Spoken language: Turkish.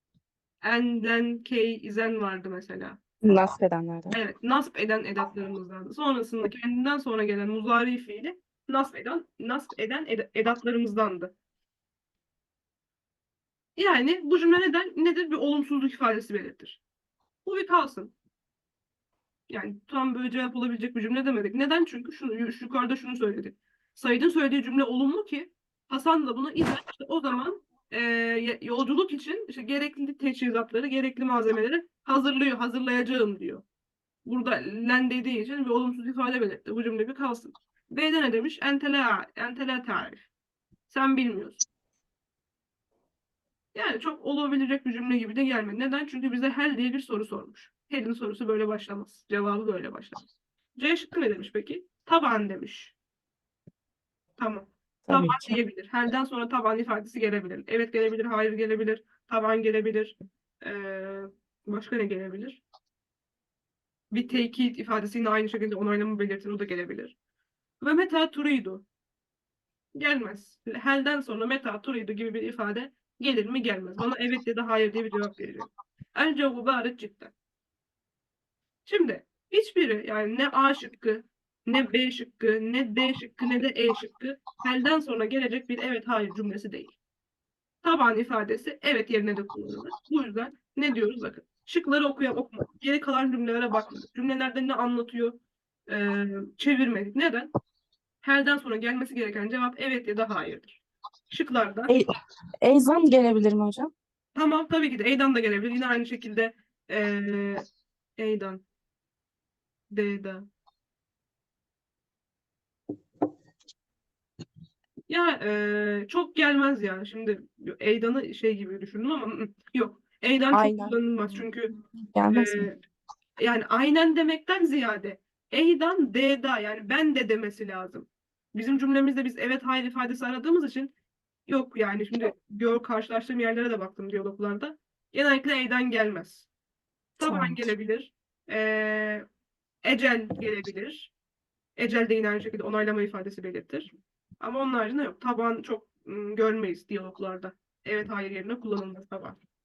En, len, key, izen vardı mesela. Nasip edenlerden. Evet, nasp eden edatlarımızdan. Sonrasında kendinden sonra gelen muzari fiili nasp eden, nasp eden ed- edatlarımızdandı. Yani bu cümle neden, nedir? Bir olumsuzluk ifadesi belirtir. Bu bir kalsın. Yani tam böyle cevap olabilecek bir cümle demedik. Neden? Çünkü şunu, şu yukarıda şunu söyledik. Said'in söylediği cümle olumlu ki Hasan da buna izah işte o zaman e, yolculuk için işte gerekli teçhizatları, gerekli malzemeleri hazırlıyor, hazırlayacağım diyor. Burada len dediği için bir olumsuz ifade belirtti. Bu cümle bir kalsın. B'de ne demiş? Entele, entele tarif. Sen bilmiyorsun. Yani çok olabilecek bir cümle gibi de gelmedi. Neden? Çünkü bize hel diye bir soru sormuş. Hel'in sorusu böyle başlamaz. Cevabı böyle başlamaz. C şıkkı ne demiş peki? Taban demiş. Tamam. Tabii Taban ki. diyebilir. Hel'den sonra taban ifadesi gelebilir. Evet gelebilir, hayır gelebilir. Taban gelebilir. Ee, başka ne gelebilir? Bir tekit ifadesi yine aynı şekilde onaylama belirtir. O da gelebilir. Ve meta turidu. Gelmez. Hel'den sonra meta turidu gibi bir ifade gelir mi gelmez. Bana evet ya da hayır diye bir cevap verecek. El cevabı barit cidden. Şimdi hiçbiri yani ne A şıkkı, ne B şıkkı, ne D şıkkı, ne de E şıkkı helden sonra gelecek bir evet hayır cümlesi değil. Taban ifadesi evet yerine de kullanılır. Bu yüzden ne diyoruz bakın. Şıkları okuyup okumadık. Geri kalan cümlelere bakmadık. Cümlelerde ne anlatıyor eee, çevirmedik. Neden? Helden sonra gelmesi gereken cevap evet ya da hayırdır. Şıklarda E, Eyzan gelebilir mi hocam? Tamam tabii ki de Eydan da gelebilir. Yine aynı şekilde eee, E'dan. D'den. Ya e, çok gelmez ya. Şimdi Eydan'ı şey gibi düşündüm ama yok. Eydan çok Aynen. kullanılmaz çünkü Gelmez mi? e, yani aynen demekten ziyade Eydan D'da yani ben de demesi lazım. Bizim cümlemizde biz evet hayır ifadesi aradığımız için yok yani şimdi gör karşılaştığım yerlere de baktım diyaloglarda. Genellikle Eydan gelmez. Taban Tamamdır. gelebilir. E, ecel gelebilir. Ecel de yine aynı şekilde onaylama ifadesi belirtir. Ama onun haricinde yok. Taban çok görmeyiz diyaloglarda. Evet hayır yerine kullanılmaz taban.